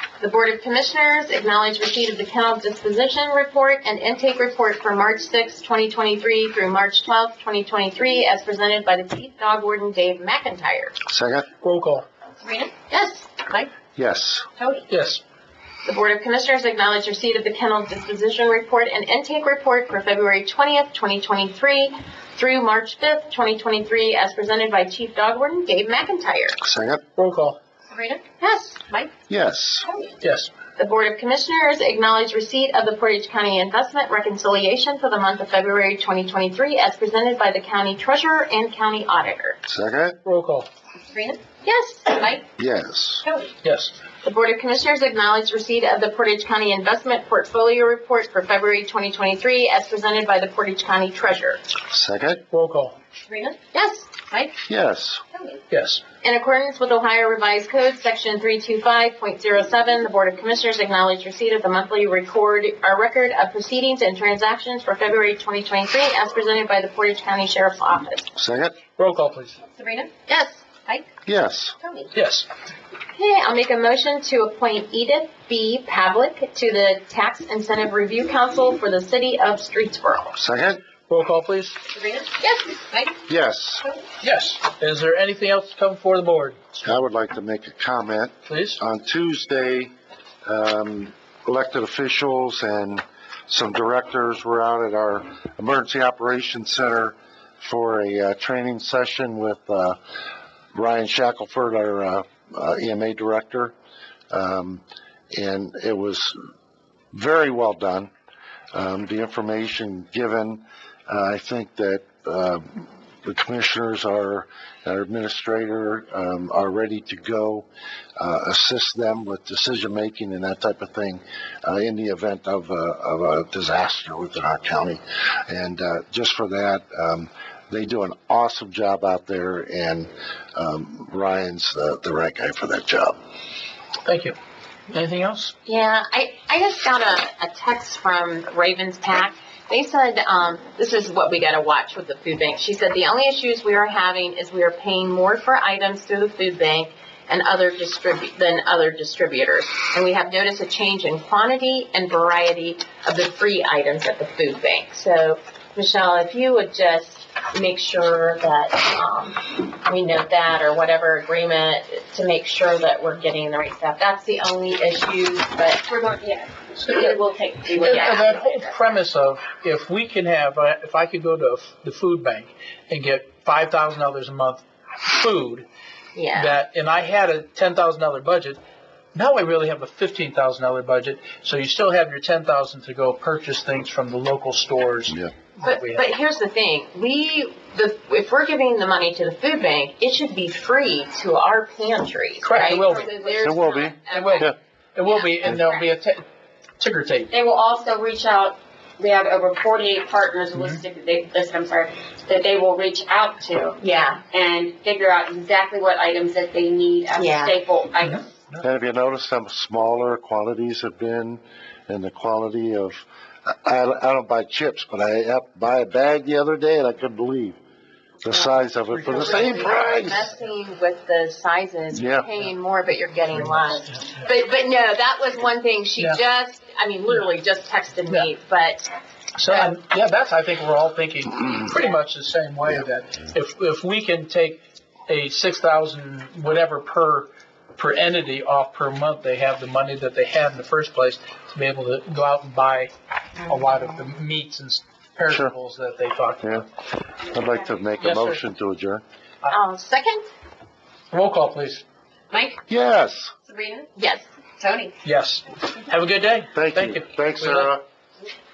The Board of Commissioners acknowledge receipt of the kennel disposition report and intake report for March 6, 2023 through March 12, 2023, as presented by the Chief Dog Warden Dave McIntyre. Second? Roll call. Sabrina? Yes. Mike? Yes. Tony? Yes. The Board of Commissioners acknowledge receipt of the kennel disposition report and intake report for February 20th, 2023 through March 5th, 2023, as presented by Chief Dog Warden Dave McIntyre. Second? Roll call. Sabrina? Yes. Mike? Yes. Tony? Yes. The Board of Commissioners acknowledge receipt of the Portage County Investment Reconciliation for the month of February 2023 as presented by the County Treasurer and County Auditor. Second? Roll call. Sabrina? Yes. Mike? Yes. Tony? Yes. The Board of Commissioners acknowledge receipt of the Portage County Investment Portfolio Report for February 2023 as presented by the Portage County Treasurer. Second? Roll call. Sabrina? Yes. Mike? Yes. Tony? Yes. In accordance with Ohio Revised Code, Section 325.07, the Board of Commissioners acknowledge receipt of the monthly record, or record of proceedings and transactions for February 2023 as presented by the Portage County Sheriff's Office. Second? Roll call, please. Sabrina? Yes. Mike? Yes. Tony? Yes. Okay, I'll make a motion to appoint Edith B. Pavlik to the Tax Incentive Review Council for the City of Streetsboro. Second? Roll call, please. Sabrina? Yes. Mike? Yes. Yes. Is there anything else to come before the board? I would like to make a comment. Please. On Tuesday, um, elected officials and some directors were out at our Emergency Operations Center for a, uh, training session with, uh, Ryan Shackelford, our, uh, uh, EMA director. Um, and it was very well done. Um, the information given, uh, I think that, uh, the commissioners are, our administrator, um, are ready to go uh, assist them with decision making and that type of thing uh, in the event of a, of a disaster within our county. And uh, just for that, um, they do an awesome job out there, and um, Ryan's the, the right guy for that job. Thank you. Anything else? Yeah, I, I just got a, a text from Ravens Pack. They said, um, this is what we gotta watch with the food bank. She said, the only issues we are having is we are paying more for items through the food bank and other distribu, than other distributors. And we have noticed a change in quantity and variety of the free items at the food bank. So, Michelle, if you would just make sure that, um, we note that or whatever agreement to make sure that we're getting the right stuff. That's the only issue, but We're going, yeah, Yeah. we will take. we would, And yeah. and that whole premise of if we can have, uh, if I could go to the food bank and get five thousand dollars a month food, Yeah, that, and I had a ten thousand dollar budget. Now I really have a fifteen thousand dollar budget, so you still have your ten thousand to go purchase things from the local stores Yeah. but, that we but have. here's the thing, we, the, if we're giving the money to the food bank, it should be free to our pantries, Correct, it right? will be. So there's It not- will be. It will Yeah. It will be, and there'll be a ta- ticker tape. They will also reach out, they have over forty-eight partners listed, that they, listed, I'm sorry, that they will reach out to Yeah, and figure out exactly what items that they need as Yeah. staple items. And have you noticed how smaller quantities have been and the quality of, I, I don't buy chips, but I up- buy a bag the other day and I couldn't believe the size of it for the same price. messing with the sizes, Yeah. you're paying more, but you're getting less. But, but no, that was one thing, she Yeah. just, I mean, literally just texted me, but, So, um, yeah, that's, I think we're all thinking pretty much the same way, that if, if we can take a six thousand whatever per, per entity off per month, they have the money that they had in the first place to be able to go out and buy a lot of the meats and perishables that they talked Yeah, about. I'd like to make Yes, a sir. motion to adjourn. um, second? Roll call, please. Mike? Yes, Sabrina? Yes. Tony? Yes. Have a good day. thank you. Thanks, We love- Sarah.